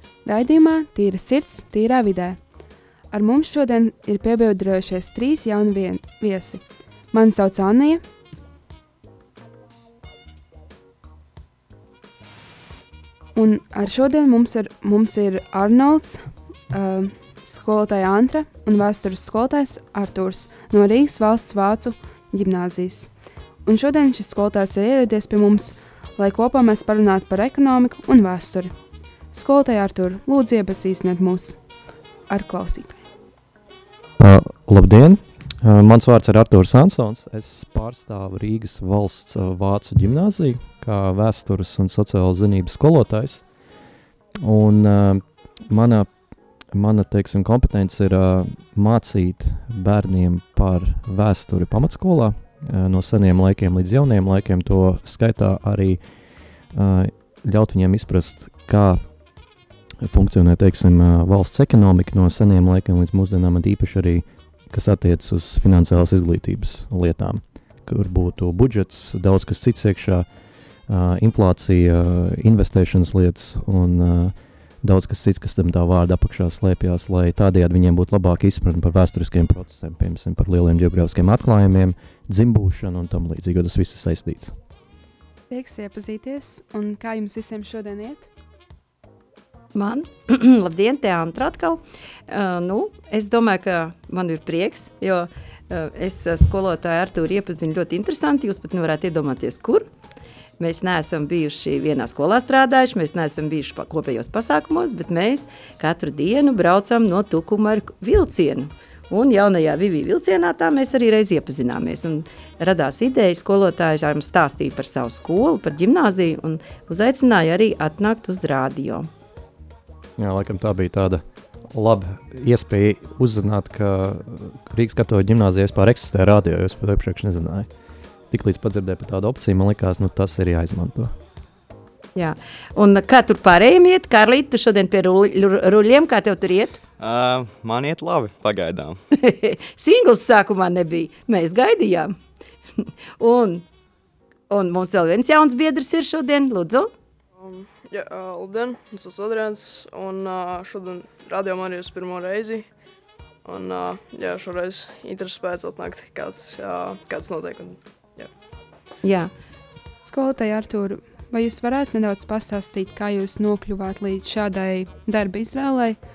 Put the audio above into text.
Raidījumā Tīra sirds, tīrā vidē. Ar mums šodien ir piebiedrojušies trīs jauni vien, viesi. Mani sauc Anija. Un ar šodien mums ir, mums ir Arnolds, uh, skolotāja Antra un vēstures skolotājs Artūrs no Rīgas valsts vācu ģimnāzijas. Un šodien šis skolotājs ir ieradies pie mums, lai kopā mēs parunātu par ekonomiku un vēsturi. Skolotāja Artur, lūdzu iepazīstiniet mūs ar klausītāju. Uh, labdien! Uh, mans vārds ir Artūrs Ansons. Es pārstāvu Rīgas valsts uh, vācu ģimnāziju kā vēstures un sociālās zinības skolotājs. Un, uh, mana mana teiksim, kompetence ir uh, mācīt bērniem par vēsturi pamatskolā, uh, no seniem laikiem līdz jauniem laikiem. To skaitā arī ļaut viņiem izprast, kā funkcionē teiksim, valsts ekonomika no seniem laikiem līdz mūsdienām, un īpaši arī kas attiecas uz finansiālas izglītības lietām, kur būtu budžets, daudz kas cits iekšā, inflācija, investēšanas lietas un daudz kas cits, kas tam tā vārda apakšā slēpjas, lai tādējādi viņiem būtu labāka izpratne par vēsturiskiem procesiem, piemēram, par lieliem geogrāfiskiem atklājumiem, dzimbūšanu un tam līdzīgi, jo tas viss ir saistīts. Prieks iepazīties, un kā jums visiem šodien iet? Man, labdien, te Antra atkal. Uh, nu, es domāju, ka man ir prieks, jo uh, es uh, skolotāju Artūru iepazinu ļoti interesanti. Jūs pat nevarētu iedomāties, kur. Mēs neesam bijuši vienā skolā strādājuši, mēs neesam bijuši pa kopējos pasākumos, bet mēs katru dienu braucam no Tukuma ar vilcienu. Un jaunajā Vivī vilcienā tā mēs arī reiz iepazināmies. Un radās ideja skolotājiem stāstīt par savu skolu, par ģimnāziju un uzaicināja arī atnākt uz rādio. Jā, laikam tā bija tāda laba iespēja uzzināt, ka Rīgas katoļu ģimnāzijā vispār eksistē rādio, jo es pat iepriekš nezināju. Tiklīdz padzirdēju par tādu opciju, man liekas, nu, tas ir jāizmanto. Jā. Un kā tur pārējiem iet? Kārlīt, tu šodien pie ruļļiem, kā tev tur iet? Uh, man iet labi, pagaidām. Singls sākumā nebija, mēs gaidījām. un, un mums vēl viens jauns biedrs ir šodien, lūdzu. Um, jā, labdien, es esmu Adrians, un uh, šodien rādījām arī uz pirmo reizi. Un, uh, jā, šoreiz intereses pēc atnākt, kāds, uh, kāds notiek. Un, jā. jā. Skolotāja Artūra, vai jūs varētu nedaudz pastāstīt, kā jūs nokļuvāt līdz šādai darba izvēlei,